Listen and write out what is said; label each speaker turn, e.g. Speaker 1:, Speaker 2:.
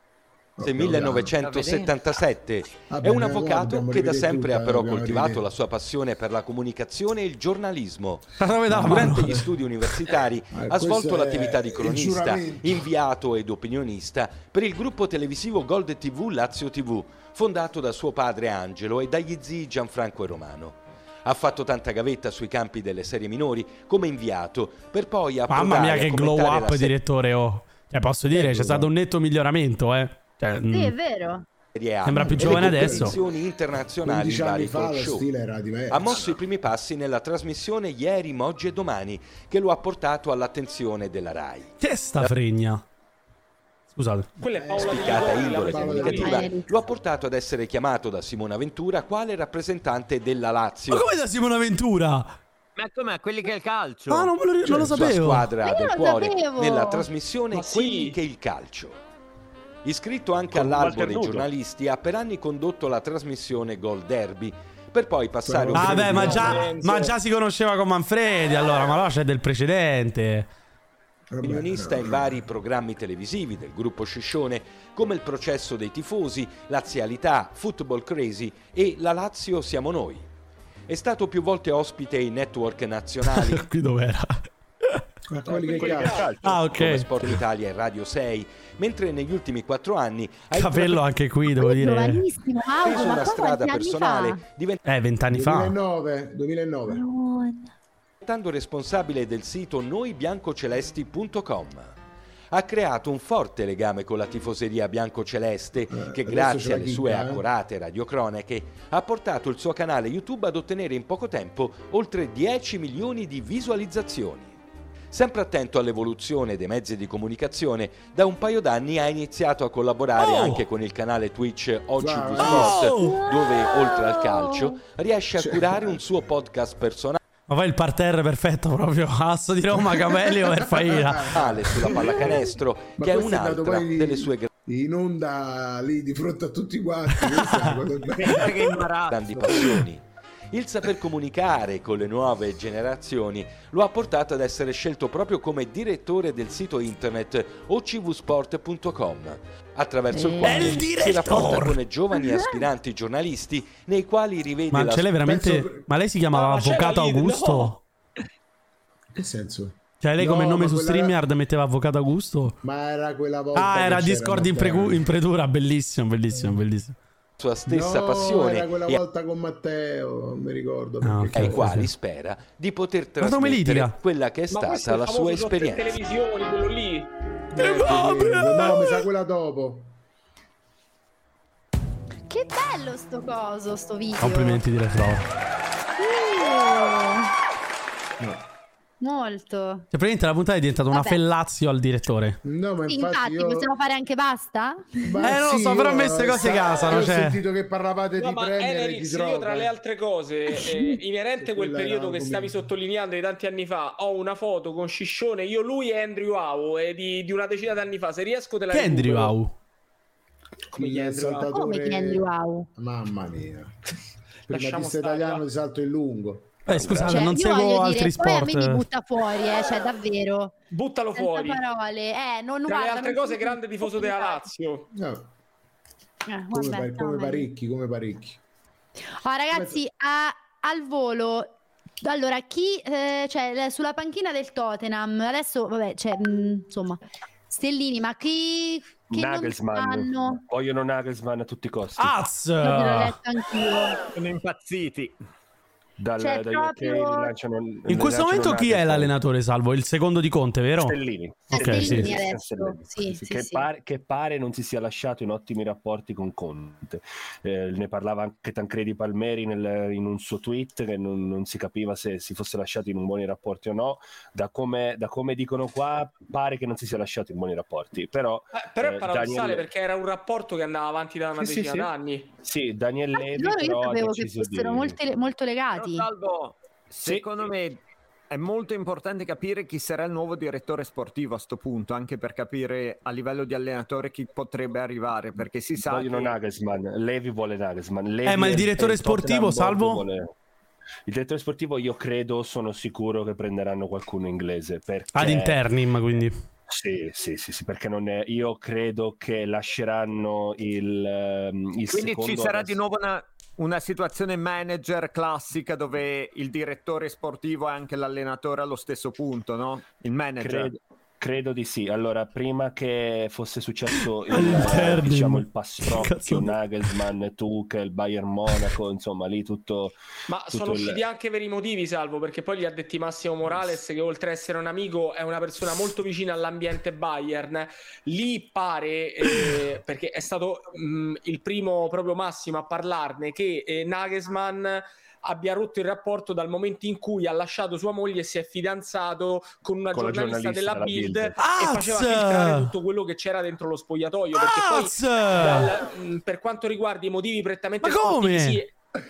Speaker 1: 1977.
Speaker 2: Ah,
Speaker 1: È un
Speaker 2: beh,
Speaker 1: avvocato
Speaker 2: dobbiamo
Speaker 1: che da
Speaker 2: rivedere
Speaker 1: sempre ha
Speaker 2: tutta,
Speaker 1: però
Speaker 2: dobbiamo
Speaker 1: coltivato
Speaker 2: rivedere.
Speaker 1: la sua passione per la comunicazione e il giornalismo.
Speaker 3: dalla
Speaker 1: Durante gli studi universitari
Speaker 2: Eh,
Speaker 1: ha
Speaker 2: questo
Speaker 1: svolto
Speaker 2: è
Speaker 1: l'attività di
Speaker 2: il
Speaker 1: cronista,
Speaker 2: giuramento.
Speaker 1: inviato ed opinionista per il gruppo televisivo Gold TV Lazio TV, fondato da suo padre Angelo e dagli zii Gianfranco e Romano. Ha fatto tanta gavetta sui campi delle serie minori come inviato, per poi approdare
Speaker 3: Mamma mia,
Speaker 1: a
Speaker 3: che glow
Speaker 1: commentare la
Speaker 3: up,
Speaker 1: serie
Speaker 3: direttore. Oh. Cioè, posso dire, c'è stato un netto miglioramento, eh. Cioè,
Speaker 4: Sì,
Speaker 3: mm.
Speaker 4: è vero.
Speaker 1: A
Speaker 3: Sembra più
Speaker 1: e
Speaker 3: giovane
Speaker 1: le
Speaker 3: adesso.
Speaker 1: competizioni internazionali
Speaker 2: 15
Speaker 1: in vari
Speaker 2: anni fa
Speaker 1: talk
Speaker 2: lo
Speaker 1: show.
Speaker 2: stile era diverso.
Speaker 1: Ha mosso i primi passi nella trasmissione Ieri, Moggi e Domani, che lo ha portato all'attenzione della RAI.
Speaker 3: Testa fregna. Scusate.
Speaker 5: Quella è Paola
Speaker 1: Spiccata
Speaker 5: Di
Speaker 1: indole
Speaker 5: Paola Di
Speaker 1: comunicativa
Speaker 5: Gregori.
Speaker 1: lo ha portato ad essere chiamato da Simona Ventura quale rappresentante della Lazio.
Speaker 3: Ma come da Simona Ventura?
Speaker 6: Ma com'è? Quelli che è il calcio.
Speaker 3: Ah, non, me lo, non lo
Speaker 1: La
Speaker 3: sapevo.
Speaker 1: cioè, squadra del cuore nella trasmissione
Speaker 6: Ma
Speaker 1: Quelli che il calcio. Iscritto anche all'albo
Speaker 6: Walter
Speaker 1: dei
Speaker 6: Nudo.
Speaker 1: giornalisti, ha per anni condotto la trasmissione Gol Derby, per poi passare un
Speaker 3: Ah, beh, ma
Speaker 1: periodo-
Speaker 3: già, ma già si conosceva con Manfredi, allora, ma là c'è del precedente.
Speaker 1: opinionista in vari programmi televisivi del gruppo Sciscione, come Il processo dei tifosi, Lazialità, Football Crazy e La Lazio siamo noi. È stato più volte ospite in network nazionali
Speaker 3: Qui dov'era?
Speaker 2: Ma quelli che
Speaker 1: Quelli che
Speaker 2: calcio.
Speaker 1: calcio,
Speaker 3: Ah, ok.
Speaker 1: come Sport Italia e Radio 6, mentre negli ultimi quattro anni ha
Speaker 3: Capello anche qui, devo dire.
Speaker 4: Giovanissimo,
Speaker 1: intrapreso
Speaker 4: Mauro, ma
Speaker 1: una
Speaker 4: poi
Speaker 1: strada
Speaker 4: quanti anni fa?
Speaker 1: personale diventando
Speaker 3: Eh, vent'anni fa.
Speaker 2: 2009, 2009.
Speaker 1: responsabile del sito noibiancocelesti.com. Ha creato un forte legame con la tifoseria biancoceleste che
Speaker 2: ce
Speaker 1: grazie
Speaker 2: Eh, la
Speaker 1: alle
Speaker 2: chicca,
Speaker 1: sue
Speaker 2: eh.
Speaker 1: accurate radiocronache ha portato il suo canale YouTube ad ottenere in poco tempo oltre 10 milioni di visualizzazioni. Sempre attento all'evoluzione dei mezzi di comunicazione, da un paio d'anni ha iniziato a collaborare anche con il canale Twitch OGV Sport, dove oltre al calcio riesce a curare un suo podcast personale.
Speaker 3: Ma poi il parterre perfetto proprio. Asso di Roma, Capelli o Erfaina.
Speaker 1: Ale sulla pallacanestro,
Speaker 2: Ma
Speaker 1: che è
Speaker 2: questo è andato
Speaker 1: un'altra
Speaker 2: poi-
Speaker 1: delle sue gra-
Speaker 2: In onda lì di fronte a tutti quanti. questa è una cosa bella.
Speaker 1: grandi passioni. Il saper comunicare con le nuove generazioni lo ha portato ad essere scelto proprio come direttore del sito internet ocvsport.com, attraverso il
Speaker 3: Bel
Speaker 1: quale si
Speaker 3: direttore!
Speaker 1: rapporta con i giovani
Speaker 2: Eh.
Speaker 1: aspiranti giornalisti nei quali rivede
Speaker 3: Ma
Speaker 1: la
Speaker 3: ce l'hai veramente. Ma lei si chiamava
Speaker 1: Ma c'era
Speaker 3: Avvocato
Speaker 1: lì-
Speaker 3: Augusto?
Speaker 2: Che senso?
Speaker 3: Cioè, lei come
Speaker 2: No,
Speaker 3: nome
Speaker 2: ma
Speaker 3: su
Speaker 2: quella-
Speaker 3: StreamYard metteva Avvocato Augusto?
Speaker 2: Ma era quella volta.
Speaker 3: Ah,
Speaker 2: che
Speaker 3: era
Speaker 2: c'era
Speaker 3: Discord in,
Speaker 2: Matteo.
Speaker 3: pregu- in predura, bellissimo, bellissimo, bellissimo.
Speaker 1: sua stessa
Speaker 2: No,
Speaker 1: passione
Speaker 2: Era quella
Speaker 1: e
Speaker 2: volta con Matteo, non mi ricordo.
Speaker 3: Ah,
Speaker 2: perché
Speaker 1: ai
Speaker 2: cazzo.
Speaker 1: quali spera di poter
Speaker 2: Ma come
Speaker 1: trasmettere
Speaker 2: litiga?
Speaker 1: quella che è
Speaker 5: Ma questo
Speaker 1: stata
Speaker 5: è
Speaker 1: la
Speaker 5: famoso
Speaker 1: sua
Speaker 5: su tutte le
Speaker 1: esperienza.
Speaker 5: televisioni, quello lì.
Speaker 2: Eh, No, mi sa quella dopo.
Speaker 4: Che bello sto coso, sto video.
Speaker 3: Complimenti di Flora.
Speaker 4: Uh, molto.
Speaker 3: Cioè, praticamente la puntata è diventata una
Speaker 4: Vabbè.
Speaker 3: fellazio al direttore.
Speaker 2: No, ma
Speaker 4: Sì,
Speaker 2: infatti,
Speaker 4: Infatti,
Speaker 2: io...
Speaker 4: possiamo fare anche basta?
Speaker 3: Eh, non lo so, però a me queste cose casano,
Speaker 2: Ho
Speaker 3: cioè.
Speaker 2: sentito che parlavate
Speaker 5: No,
Speaker 2: di
Speaker 5: ma
Speaker 2: Premier e di
Speaker 5: Enerix, io tra
Speaker 2: droga.
Speaker 5: le altre cose, eh, inerente a quel
Speaker 2: Quella era
Speaker 5: periodo
Speaker 2: un
Speaker 5: che stavi
Speaker 2: argomento.
Speaker 5: sottolineando di tanti anni fa, ho una foto con Sciscione, io, lui e Andrew Howe eh, di, di una decina d'anni fa. Se riesco te la
Speaker 3: Che Andrew
Speaker 5: recupero.
Speaker 3: Au?
Speaker 5: Come gli
Speaker 2: Il
Speaker 5: Andrew Howe.
Speaker 4: Come
Speaker 2: saltatore-
Speaker 4: ti rendi wow?
Speaker 2: Mamma mia.
Speaker 5: Lasciamo
Speaker 2: Primatista
Speaker 5: stare,
Speaker 2: italiano di salto in lungo.
Speaker 3: Eh, scusate,
Speaker 4: Cioè,
Speaker 3: non
Speaker 4: io voglio
Speaker 3: seguo
Speaker 4: dire,
Speaker 3: altri
Speaker 4: poi a me mi
Speaker 3: sport.
Speaker 4: butta fuori, eh, cioè davvero.
Speaker 5: Buttalo
Speaker 4: Senza
Speaker 5: fuori.
Speaker 4: parole. Eh, non
Speaker 5: Tra le
Speaker 4: guarda,
Speaker 5: altre
Speaker 4: non-
Speaker 5: cose, grande tifoso della Lazio.
Speaker 2: No,
Speaker 4: Eh, vabbè,
Speaker 2: come, pa- come
Speaker 4: no, meglio.
Speaker 2: parecchi, come parecchi.
Speaker 4: Oh, ragazzi, a- al volo. Allora, chi eh, cioè, l- sulla panchina del Tottenham, adesso vabbè, cioè, mh, insomma, Stellini, ma chi che non sanno?
Speaker 1: Nagelsmann.
Speaker 7: Vogliono Nagelsmann a tutti i costi.
Speaker 3: Az!
Speaker 4: Proprio l'ho letto anch'io.
Speaker 6: Sono impazziti.
Speaker 7: Dal,
Speaker 4: Cioè,
Speaker 7: dagli
Speaker 4: proprio-
Speaker 7: occhiali lanciano-
Speaker 3: In questo
Speaker 7: lanciano
Speaker 3: momento chi è
Speaker 7: Nagelsmann.
Speaker 3: l'allenatore salvo? Il secondo di Conte, vero?
Speaker 7: Stellini.
Speaker 3: Ok, sì.
Speaker 4: Stellini adesso, sì, sì,
Speaker 7: che,
Speaker 4: sì.
Speaker 7: Pare, che pare non si sia lasciato in ottimi rapporti con Conte. Eh, ne parlava anche Tancredi Palmeri nel- in un suo tweet che non, non si capiva se si fosse lasciato in buoni rapporti o no. Da come, da come dicono qua, pare che non si sia lasciato in buoni rapporti. Però,
Speaker 5: Eh, però è
Speaker 7: eh,
Speaker 5: paradossale
Speaker 7: Daniel-
Speaker 5: perché era un rapporto che andava avanti da una
Speaker 7: Sì, sì,
Speaker 5: decina
Speaker 7: sì.
Speaker 5: d'anni.
Speaker 7: Sì, Daniel Levi
Speaker 4: Loro io
Speaker 7: però ha
Speaker 4: sapevo che
Speaker 7: deciso di...
Speaker 4: fossero molte- molto legati.
Speaker 6: Salvo, secondo me è molto importante capire chi sarà il nuovo direttore sportivo a sto punto, anche per capire a livello di allenatore chi potrebbe arrivare, perché si sa
Speaker 7: Vogliono
Speaker 6: che...
Speaker 7: Nagelsmann, Levi vuole Nagelsmann. Levi
Speaker 3: Eh, ma il
Speaker 7: e-
Speaker 3: direttore
Speaker 7: e
Speaker 3: sportivo,
Speaker 7: Tottenham
Speaker 3: Salvo?
Speaker 7: Board vuole- Il direttore sportivo io credo, sono sicuro che prenderanno qualcuno inglese. Perché...
Speaker 5: Eh,
Speaker 3: Ad internim, quindi.
Speaker 7: Sì, sì, sì, sì, perché non è- io credo che lasceranno il, ehm, il
Speaker 6: Quindi ci
Speaker 7: secondo
Speaker 6: sarà
Speaker 7: adesso.
Speaker 6: di nuovo una, una situazione manager classica dove il direttore sportivo è anche l'allenatore allo stesso punto, no? Il manager.
Speaker 7: Credo, credo di sì. Allora, prima che fosse successo il, eh,
Speaker 3: All'interno.
Speaker 7: diciamo, il pastrocchio, Nagelsmann, Tuchel, Bayern Monaco, insomma, lì tutto...
Speaker 5: Ma
Speaker 7: tutto
Speaker 5: sono
Speaker 7: il-
Speaker 5: usciti anche per i motivi, Salvo, perché poi gli ha detti Massimo Morales che oltre a essere un amico è una persona molto vicina all'ambiente Bayern. Lì pare, eh, perché è stato mh, il primo proprio Massimo a parlarne, che eh, Nagelsmann abbia rotto il rapporto dal momento in cui ha lasciato sua moglie e si è fidanzato con una
Speaker 7: Con la giornalista
Speaker 5: giornalista, della
Speaker 7: della
Speaker 5: Bild,
Speaker 7: Bild.
Speaker 5: e faceva
Speaker 7: Azz!
Speaker 5: filtrare tutto quello che c'era dentro lo spogliatoio perché poi
Speaker 3: Azz!
Speaker 5: dal- mh, per quanto riguarda i motivi prettamente
Speaker 3: Ma come?
Speaker 5: sportivi, sì,